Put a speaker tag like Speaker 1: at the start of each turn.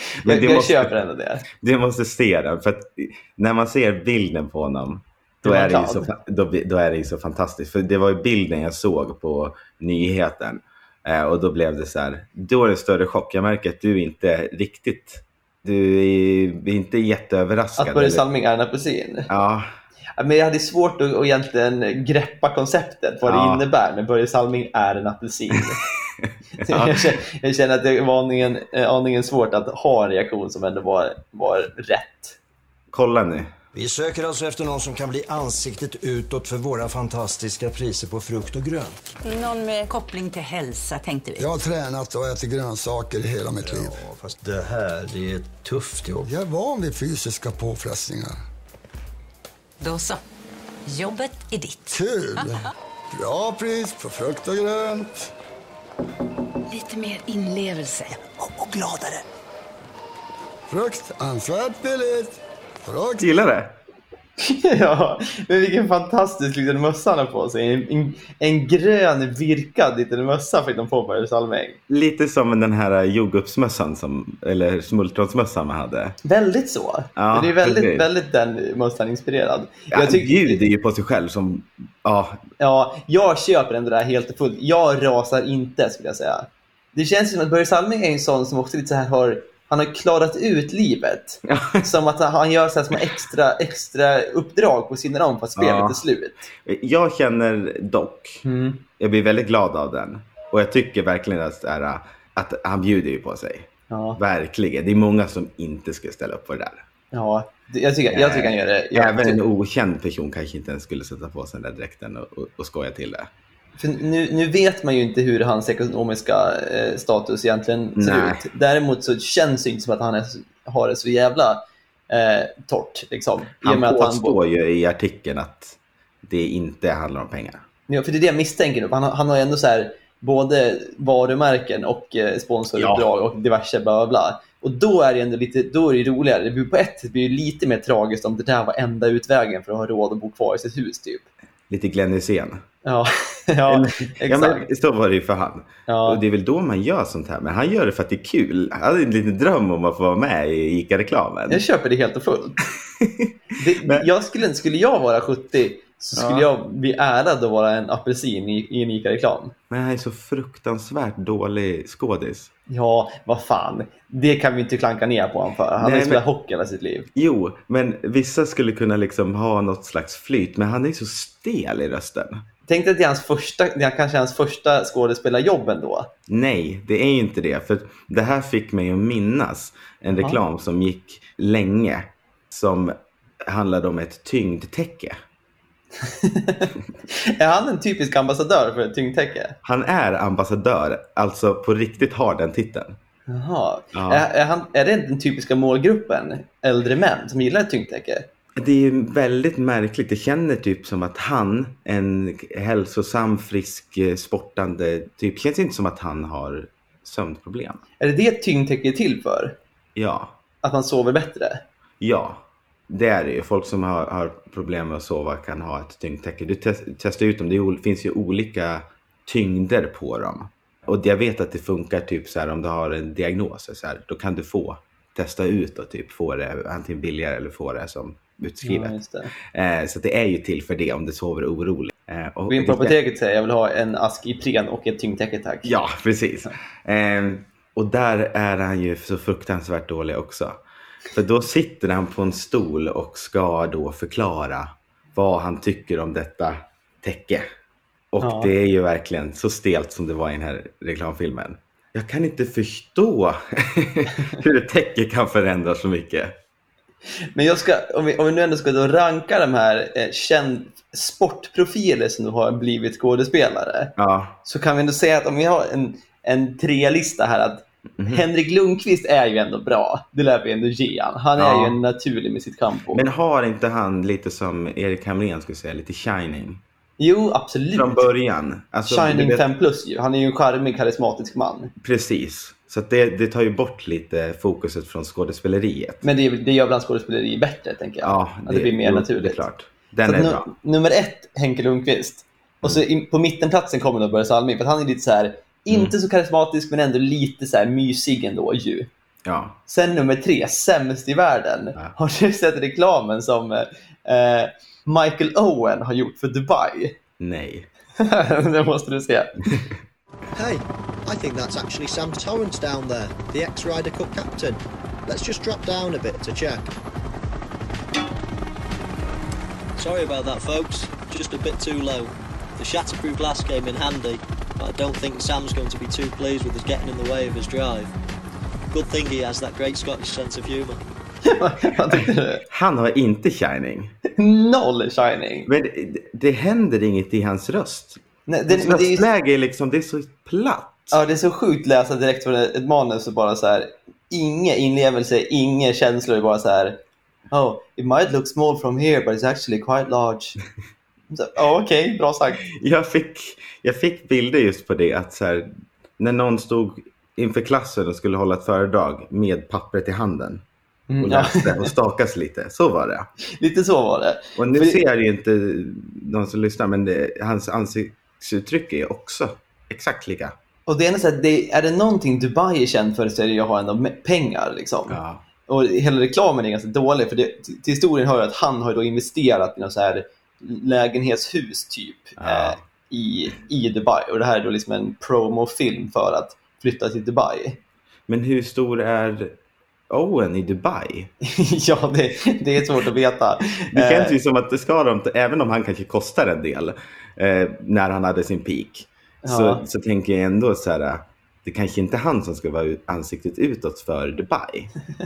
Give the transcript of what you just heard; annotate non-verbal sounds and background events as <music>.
Speaker 1: Men
Speaker 2: jag
Speaker 1: du,
Speaker 2: jag köper
Speaker 1: måste,
Speaker 2: ändå det.
Speaker 1: du måste se den. För att när man ser bilden på honom, då
Speaker 2: Blir man
Speaker 1: är, det ju så,
Speaker 2: glad?
Speaker 1: fa- då, blir- då är det ju så fantastiskt. För det var ju bilden jag såg på nyheten. Eh, och då blev det så här, då är det en större chock. Jag märker att du inte riktigt, du är inte jätteöverraskad.
Speaker 2: Att Börje
Speaker 1: eller-
Speaker 2: Salming är en apelsin.
Speaker 1: Ja,
Speaker 2: Ja, Men jag hade svårt att, att egentligen greppa konceptet, vad det
Speaker 1: Ja.
Speaker 2: innebär. Men Börje Salming är en
Speaker 1: <laughs>
Speaker 2: apelsin. <laughs>
Speaker 1: Ja.
Speaker 2: jag, känner, jag känner att det var aningen, eh, aningen svårt att ha en reaktion som ändå var, var rätt.
Speaker 1: kolla nu.
Speaker 3: Vi söker alltså efter någon som kan bli ansiktet utåt för våra fantastiska priser på frukt och grönt.
Speaker 4: Någon med koppling till hälsa tänkte vi.
Speaker 5: Jag har tränat och ätit grönsaker i hela mitt liv.
Speaker 3: Ja, fast det här, det är ett tufft jobb.
Speaker 5: Jag är van vid fysiska påfrestningar.
Speaker 4: Då så. Jobbet är ditt.
Speaker 5: Kul! Bra pris på frukt och grönt.
Speaker 4: Lite mer inlevelse. Och, och gladare.
Speaker 5: Fruktansvärt billigt. Frukt.
Speaker 1: Gillar det?
Speaker 2: <laughs> ja, men vilken fantastisk liten mössa han har på sig. En, en, en grön virkad liten mössa fick de på Börje Salming.
Speaker 1: Lite som den här eh, jordgubbsmössan, som, eller smultronsmössan man hade.
Speaker 2: Väldigt så.
Speaker 1: Ja,
Speaker 2: det är väldigt,
Speaker 1: precis.
Speaker 2: väldigt den mössan inspirerad.
Speaker 1: Jag
Speaker 2: Jag tyck-
Speaker 1: bjuder ju på sig själv som... Ja,
Speaker 2: Ja, jag köper ändå det där helt och fullt. Jag rasar inte skulle jag säga. Det känns som att Börje Salming är en sån som också lite så här har, han har klarat ut livet. <laughs> som att han gör så här små extra, extra uppdrag på sidan om för att spelet
Speaker 1: Ja. Mm.
Speaker 2: är slut.
Speaker 1: jag känner dock, jag blir väldigt glad av den. Och jag tycker verkligen att, det är, att han bjuder ju på sig.
Speaker 2: Ja.
Speaker 1: Verkligen. Det är många som inte skulle ställa upp på det där.
Speaker 2: Ja, det- jag tycker, jag tycker han gör det. Jag,
Speaker 1: Även en okänd person kanske inte ens skulle sätta på sig den där dräkten och, och, och skoja till det.
Speaker 2: för nu, nu vet man ju inte hur hans ekonomiska eh, status egentligen ser
Speaker 1: Nej.
Speaker 2: ut. Däremot så känns det inte som att han är, så- har det så jävla eh, torrt. Liksom, I och
Speaker 1: Han
Speaker 2: med att han,
Speaker 1: påstår ju i artikeln att det inte handlar om pengar.
Speaker 2: Ja, för det är det jag misstänker nu. Han, har- han har ju ändå så här, både varumärken och eh, sponsoruppdrag och diverse bla bla bla. Och då är det ändå lite, då är det ju roligare. Det blir på ett sätt blir det lite mer tragiskt om det där var enda utvägen för att ha råd att bo kvar i sitt hus typ.
Speaker 1: Lite Glenn Hysén.
Speaker 2: Ja, <laughs> ja
Speaker 1: Ja,
Speaker 2: exakt.
Speaker 1: men, så var det ju för han.
Speaker 2: Ja.
Speaker 1: Och det är väl då man gör sånt här. Men han gör det för att det är kul. Han hade en liten dröm om att få vara med i ICA-reklamen. <laughs>
Speaker 2: Jag köper det helt och fullt. Det, jag skulle, skulle jag vara 70 så skulle jag bli ärad att vara en apelsin i, i en ICA-reklam.
Speaker 1: Men han är så fruktansvärt dålig skådis.
Speaker 2: Ja, vad fan. Det kan vi inte klanka ner på honom för. Han
Speaker 1: Nej,
Speaker 2: har ju
Speaker 1: men-
Speaker 2: spelat hockey hela sitt liv.
Speaker 1: Jo, men vissa skulle kunna liksom ha något slags flyt, men han är så stel i rösten.
Speaker 2: Tänk dig att det är hans första, det är kanske hans första skådespelarjobb ändå.
Speaker 1: Nej, det är ju inte det. För det här fick mig att minnas en reklam som gick länge som handlade om ett tyngdtäcke.
Speaker 2: Är han en typisk ambassadör för ett tyngdtäcke?
Speaker 1: Han är ambassadör, alltså på riktigt har den titeln.
Speaker 2: Jaha.
Speaker 1: Ja.
Speaker 2: Är, är, han, är det den typiska målgruppen? Äldre män som gillar ett tyngdtäcke?
Speaker 1: Det är ju väldigt märkligt. Det känner typ som att han, en hälsosam, frisk, eh, sportande typ, känns inte som att han har sömnproblem.
Speaker 2: Är det det ett tyngdtäcke är till för?
Speaker 1: Ja,
Speaker 2: Att man sover bättre?
Speaker 1: Ja, det är det ju. Folk som har, har problem med att sova kan ha ett tyngdtäcke. Du test, testar ut dem. Det är ol- finns ju olika tyngder på dem. Och jag vet att det funkar typ så här om du har en diagnos. Så här, då kan du få testa ut och typ få det antingen billigare eller få det som
Speaker 2: Ja,
Speaker 1: utskrivet.
Speaker 2: just det.
Speaker 1: eh, så att det är ju till för det om du sover oroligt. Eh, och
Speaker 2: Gå in på
Speaker 1: det-
Speaker 2: apoteket och säga jag vill ha en ask Ipren och ett tyngdtäcke tack.
Speaker 1: Ja, precis. Ehm, och där är han ju så fruktansvärt dålig också. För då sitter han på en stol och ska då förklara vad han tycker om detta täcke. Och
Speaker 2: Ja.
Speaker 1: det är ju verkligen så stelt som det var i den här reklamfilmen. Jag kan inte förstå <laughs> hur ett täcke kan förändras så mycket.
Speaker 2: Men jag ska, om, vi, om vi nu ändå ska då ranka de här eh, känd, sportprofiler som nu har blivit skådespelare.
Speaker 1: Ja,
Speaker 2: så kan vi ändå säga att om vi har en, en tre-lista här att
Speaker 1: Mhm.
Speaker 2: Henrik Lundqvist är ju ändå bra. Det lär vi ändå ge han. Han är
Speaker 1: Ja.
Speaker 2: ju en naturlig med sitt kampo.
Speaker 1: men har inte han lite som Erik Hamrén skulle säga, lite shining?
Speaker 2: jo, absolut.
Speaker 1: Från början. Alltså, du
Speaker 2: Shining
Speaker 1: vet-
Speaker 2: 5 plus ju. Han är ju en charmig, karismatisk man.
Speaker 1: Precis. Så att det, det tar ju bort lite fokuset från skådespeleriet.
Speaker 2: Men det, det gör bland skådespeleri bättre, tänker jag.
Speaker 1: Ja,
Speaker 2: att det blir mer
Speaker 1: jo,
Speaker 2: naturligt.
Speaker 1: Det är klart. Den
Speaker 2: Så
Speaker 1: är
Speaker 2: att nu-
Speaker 1: bra. Mm.
Speaker 2: Nummer ett, Henke Lundqvist. Och så in, på mittenplatsen kommer då Börje Salming, för att han är lite så här,
Speaker 1: Mm.
Speaker 2: inte så karismatisk, men ändå lite så här mysig ändå ju.
Speaker 1: Ja.
Speaker 2: Sen nummer tre, sämst i världen.
Speaker 1: Ja.
Speaker 2: Har du sett reklamen som eh, Michael Owen har gjort för Dubai? <laughs>
Speaker 1: Nej.
Speaker 2: det måste du
Speaker 1: <laughs>
Speaker 2: se.
Speaker 6: Hey, I think that's actually Sam Torrance down there, the ex-Ryder Cup captain. Let's just drop down a bit to check. Sorry about that, folks. Just a bit too low. The shatterproof glass came in handy, but I don't think Sam's going to be too pleased with us getting in the way of his drive. Good thing he has that great Scottish sense of humour.
Speaker 2: Vad tyckte du?
Speaker 1: Han har inte shining.
Speaker 2: Noll shining.
Speaker 1: Men det, det händer inget i hans röst.
Speaker 2: Nej, det,
Speaker 1: Hans
Speaker 2: men det, är, ju-
Speaker 1: röstläge är liksom, det är så platt.
Speaker 2: ja, det är så sjukt att läsa direkt från ett manus och bara så här, inga inlevelse, inga känslor, bara så här, oh, it might look small from here but it's actually quite large. <laughs> Så, Ja, Okej, bra sagt.
Speaker 1: Jag fick, jag fick bilder just på det att så här, när någon stod inför klassen och skulle hålla ett föredrag med pappret i handen och
Speaker 2: Mm, ja, <laughs>
Speaker 1: läste och stakas lite. Så var det.
Speaker 2: lite så var det.
Speaker 1: Och nu
Speaker 2: För-
Speaker 1: ser jag ju inte de som lyssnar, men det, hans ansiktsuttryck är också exakt lika.
Speaker 2: Och det är, så här, det, är det någonting Dubai är känd för så är det ju att ha ändå me- pengar. Liksom.
Speaker 1: Ja.
Speaker 2: Och hela reklamen är ganska dålig. För det, till till historien hör jag att han har ju då investerat i något så här lägenhetshus typ
Speaker 1: Ja.
Speaker 2: eh, i, i Dubai. Och det här är då liksom en promofilm för att flytta till Dubai. <laughs>
Speaker 1: Men hur stor är Owen i Dubai?
Speaker 2: ja, det, det är svårt att veta.
Speaker 1: Det
Speaker 2: Eh,
Speaker 1: känns ju som att det ska de, även om han kanske kostar en del eh, när han hade sin peak,
Speaker 2: Ja.
Speaker 1: så, så tänker jag ändå så här, det kanske inte är han som ska vara ut- ansiktet utåt för Dubai.